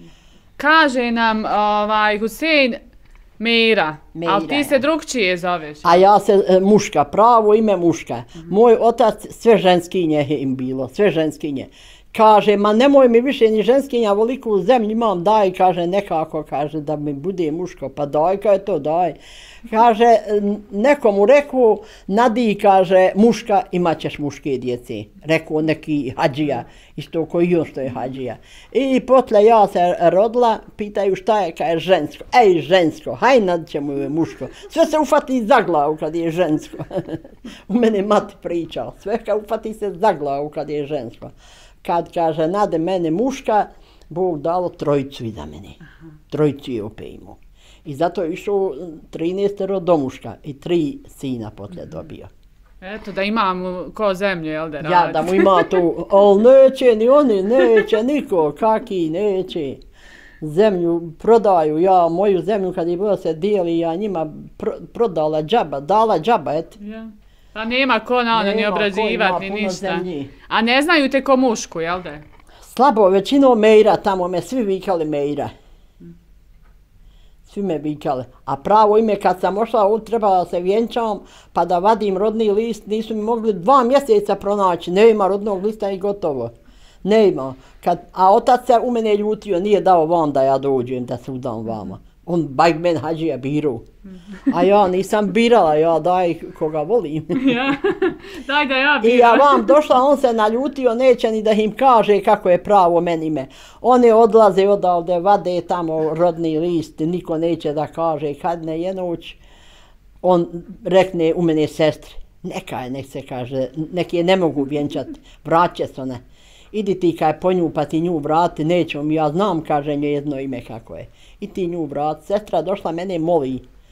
Kaže nam ovaj, Husein Mira, Mira, ali ti se drugčije zoveš. A ja se e, muška, pravo ime muška. Moj otac sve ženskinje je im bilo, sve ženskinje. Kaže, ma nemoj mi više ni ženskinja, voliku zemlju imam, daj, kaže, nekako, kaže, da mi bude muško. Pa daj, kaj to, daj. Kaže, nekomu reku, nadi, kaže, muška, imat ćeš muške djece. Reku neki hađija, isto koji on što je hađija. I potle ja se rodila, pitaju šta je, kaže, žensko. Ej, žensko, haj nad ćemo je muško. Sve se ufati za glavu kad je žensko. U mene mati pričao, sve kad ufati se za glavu kad je žensko. Kad kaže, nade mene muška, Bog dalo trojicu iza mene. Trojicu je opet imao. I zato je išao 13 domuška i tri sina potle dobio. Eto, da imam ko zemlju, jel da Ja, da mu ima tu, ali neće ni oni, neće niko, kaki, neće. Zemlju prodaju, ja moju zemlju kad je bilo se dijeli, ja njima pro, prodala džaba, dala džaba, et. Ja. Pa nema ko na ono ni Nema obrađivat, ni ništa. zemlji. A ne znaju te ko mušku, jel da? Slabo, većinom Mejra, tamo me svi vikali Mejra. Svi me vikali. A pravo ime kad sam ošla, trebala da se vjenčam, pa da vadim rodni list, nisu mi mogli dva mjeseca pronaći. Ne ima rodnog lista i gotovo. Ne ima. Kad, a otac se u mene ljutio, nije dao vam da ja dođem, da se udam vama. On bajk men hađija biru. A ja nisam birala, ja daj koga volim. Ja. Daj da ja I ja biram. vam došla, on se naljutio, neće ni da im kaže kako je pravo meni ime. Oni odlaze odavde, vade tamo rodni list, niko neće da kaže kad ne je noć. On rekne u mene sestri, neka je, nek se kaže, nek je ne mogu vjenčati, vraće se one. Idi ti kaj po nju pa ti nju vrati, nećemo mi, ja znam, kaže jedno ime kako je. I ti nju vrati. Sestra došla mene moli,